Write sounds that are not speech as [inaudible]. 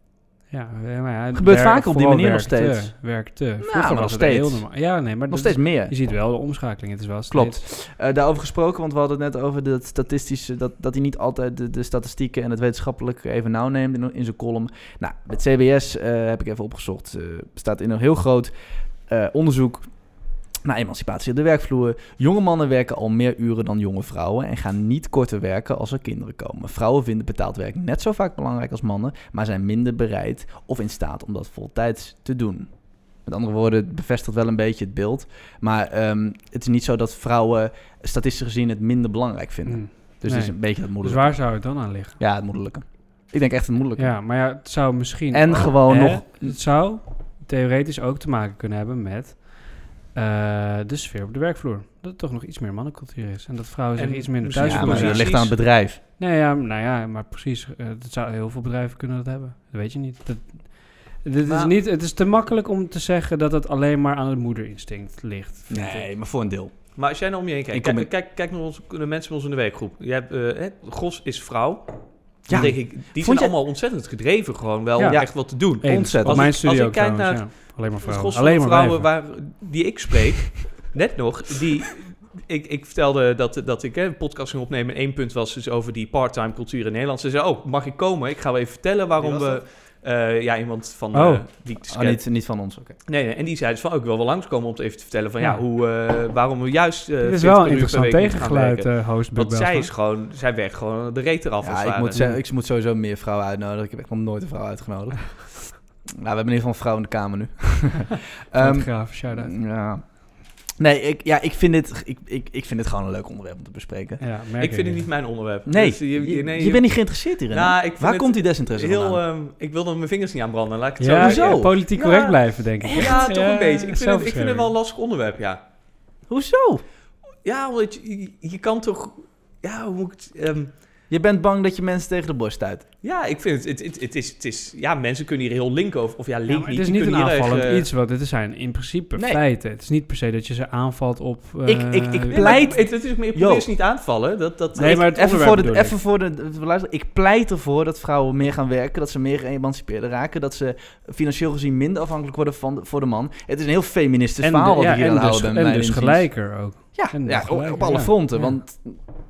ja, maar ja, gebeurt werk- vaker op die vooral manier nog werk te, steeds. werk te. Vroeger maar nog was het heel steeds. normaal. Ja, nee, maar Nog dat is- steeds meer. je ziet wel de omschakeling. Het is wel steeds- Klopt. Eh, daarover gesproken, want we hadden het net over dat statistische, dat, dat hij niet altijd de, de statistieken en het wetenschappelijk even nauw neemt in, in zijn column. Nou, met CBS eh, heb ik even opgezocht, eh, staat in een heel groot eh, onderzoek naar emancipatie op de werkvloer. Jonge mannen werken al meer uren dan jonge vrouwen en gaan niet korter werken als er kinderen komen. Vrouwen vinden betaald werk net zo vaak belangrijk als mannen, maar zijn minder bereid of in staat om dat voltijds te doen. Met andere woorden, het bevestigt wel een beetje het beeld. Maar ehm, het is niet zo dat vrouwen statistisch gezien het minder belangrijk vinden. Mm. Dus het is Nee. een beetje dat Dus moederlijke. waar zou het dan aan liggen? Ja, het moederlijke. Ik denk echt het moederlijke. Ja, maar ja, het zou misschien... En gewoon Eh, nog... Het zou theoretisch ook te maken kunnen hebben met eh, de sfeer op de werkvloer. Dat er toch nog iets meer mannencultuur is. En dat vrouwen En zich iets minder misschien- thuis Ja, maar voelen. dat precies. ligt aan het bedrijf. Nee, ja, nou ja, maar precies. eh, dat zou, heel veel bedrijven kunnen dat hebben. Dat weet je niet. Dat, dit is Maar- niet. Het is te makkelijk om te zeggen dat het alleen maar aan het moederinstinct ligt. vind ik. Nee, maar voor een deel. Maar als jij nou om je heen kijkt, Ik kom kijk, in- kijk, kijk naar onze, de mensen bij ons in de werkgroep. Je hebt, eh, hè, Gos is vrouw. Dan Ja. denk ik, die zijn jij- allemaal ontzettend gedreven gewoon wel Ja. om Ja. echt wat te doen. Eens. Ontzettend. Op Als mijn ik- als studio ik kijk trouwens, naar- ja. Alleen maar Het vrouwen. gros Alleen maar van de vrouwen wijven. waar, die ik spreek, net nog, die... Ik, ik vertelde dat, dat ik hè, een podcast ging opnemen. En één punt was dus over die part-time cultuur in Nederland. Ze zei, oh, mag ik komen? Ik ga wel even vertellen waarom Wie was we... eh, ja, iemand van... Oh. eh, die ik dus Oh, ken. niet, niet van ons, oké. Nee, nee, en die zei dus van, oh, ik wil wel langskomen om het even te vertellen van... Ja, Ja. hoe, eh, waarom we juist... eh, Dit is 40 uur wel per een interessant week moeten gaan tegengeluid, werken. eh, host Big Want zij Bells, is gewoon, zij werkt gewoon de reet eraf. als Ja, het ik ware. moet, zeggen, ik moet sowieso meer vrouwen uitnodigen. Ik heb echt nog nooit een vrouw uitgenodigd. [laughs] nou, we hebben in ieder geval een vrouw in de kamer [laughs] nu. maar. Ehm, Fotograaf, shout-out. ja. Nee, ik, ja, ik, vind dit, ik, ik, ik vind dit gewoon een leuk onderwerp om te bespreken. Ja, merk Ik vind het je. niet mijn onderwerp. Nee, Dus je, nee, je bent niet geïnteresseerd hierin. Nou, ik vind Waar het komt die desinteresse heel, vandaan? ehm, Ik wil er mijn vingers niet aan branden, laat ik het Ja, zo zeggen. hoezo? ja, politiek correct Ja. blijven, denk ik. Ja, toch Ja, een beetje. Ik vind, het, ik vind het zelfbescherming. wel een lastig onderwerp, ja. eh, Hoezo? Ja, omdat je, je kan toch... Ja, hoe moet ik het... ehm, Je bent bang dat je mensen tegen de borst stuit. ja, ik vind het... Het, het, het is, het is... Ja, mensen kunnen hier heel link over... Of ja, link Ja, maar het niet. is die niet een kunnen hier erg, aanvallend eh, iets, want dit zijn in principe Nee. feiten. Het is niet per se dat je ze aanvalt op... Ik- ik- eh, ik nee, pleit- maar Het, het is ook meer... Yo. Probeer ze niet aan te vallen. Dat, dat, Nee, ik- maar het Even onderwerp voor, de, bedoel ik. even voor de, de luister, ik pleit ervoor dat vrouwen meer gaan werken, dat ze meer geëmancipeerd raken, dat ze financieel gezien minder afhankelijk worden van de, voor de man. Het is een heel feministisch En verhaal de- wat ja, ik hier en aan dus, houden. bij en mijn dus inziens. gelijker [laughs] ook. Ja, en ja dus op, gelijk, op alle ja. fronten, Ja. want